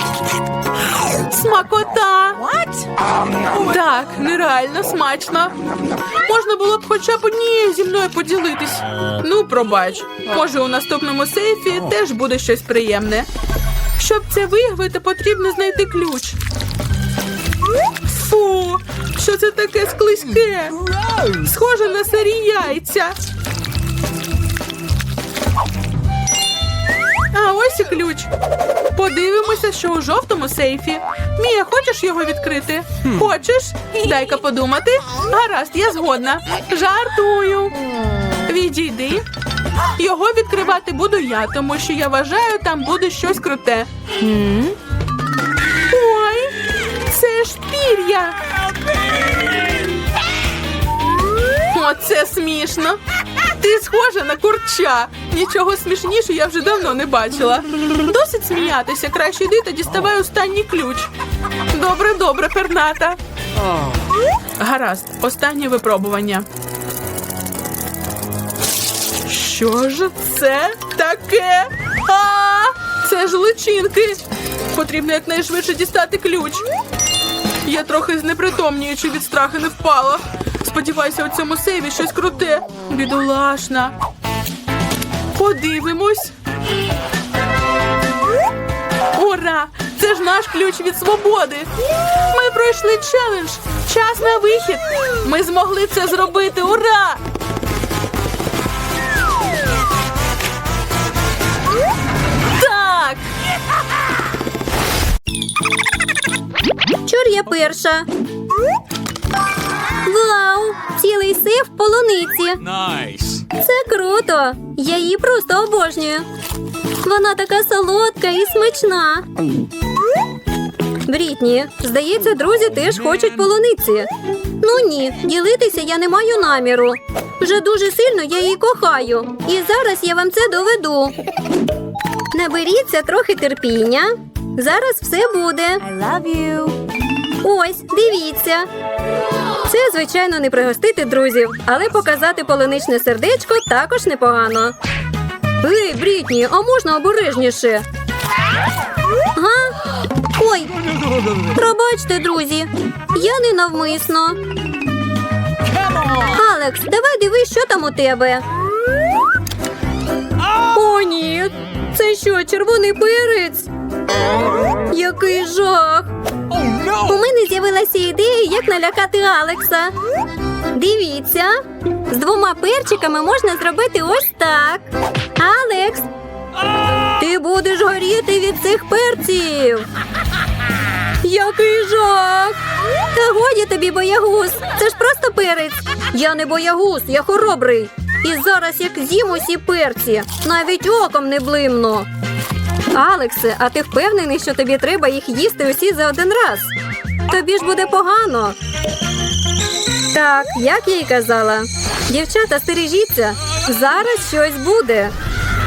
Смакота. Так, нереально смачно. Можна було б хоча б однією зі мною поділитись. Ну, пробач. Може, у наступному сейфі теж буде щось приємне. Щоб це виявити, потрібно знайти ключ. Фу, що це таке склизьке? Схоже на сирі яйця. А ось і ключ. Подивимося, що у жовтому сейфі. Мія, хочеш його відкрити? Хочеш? Дай-ка подумати. Гаразд, я згодна. Жартую. Відійди. Його відкривати буду я, тому що я вважаю, там буде щось круте. Ой, це ж пір'я. Оце смішно. Ти схожа на курча. Нічого смішніше я вже давно не бачила. Досить сміятися. Краще йди та діставай останній ключ. Добре, добре, перната. Гаразд, останнє випробування. Що ж це таке? А, це ж личинки. Потрібно якнайшвидше дістати ключ. Я трохи знепритомнюючи від страху не впала. Сподіваюся, у цьому сейві щось круте. Бідолашна. Подивимось. Ура! Це ж наш ключ від свободи. Ми пройшли челендж. Час на вихід. Ми змогли це зробити. Ура! Я перша. Вау! Цілий сейф полуниці. Nice. Це круто. Я її просто обожнюю. Вона така солодка і смачна. Брітні, здається, друзі теж хочуть полуниці. Ну ні, ділитися я не маю наміру. Вже дуже сильно я її кохаю. І зараз я вам це доведу. Наберіться трохи терпіння. Зараз все буде. I love you. Ось, дивіться. Це, звичайно, не пригостити друзів, але показати полуничне сердечко також непогано. Ей, Брітні, а можна обережніше? Га? Ой, пробачте, друзі. Я не навмисно. Алекс, давай дивись, що там у тебе. О, ні. Це що, червоний перець? Який жах. У мене з'явилася ідея, як налякати Алекса. Дивіться, з двома перчиками можна зробити ось так. Алекс, ти будеш горіти від цих перців. Який жах! Та годі тобі, боягуз. Це ж просто перець. Я не боягуз, я хоробрий. І зараз як з'їм усі перці, навіть оком не блимну. Алексе, а ти впевнений, що тобі треба їх їсти усі за один раз? Тобі ж буде погано. Так, як я й казала. Дівчата, стережіться, зараз щось буде.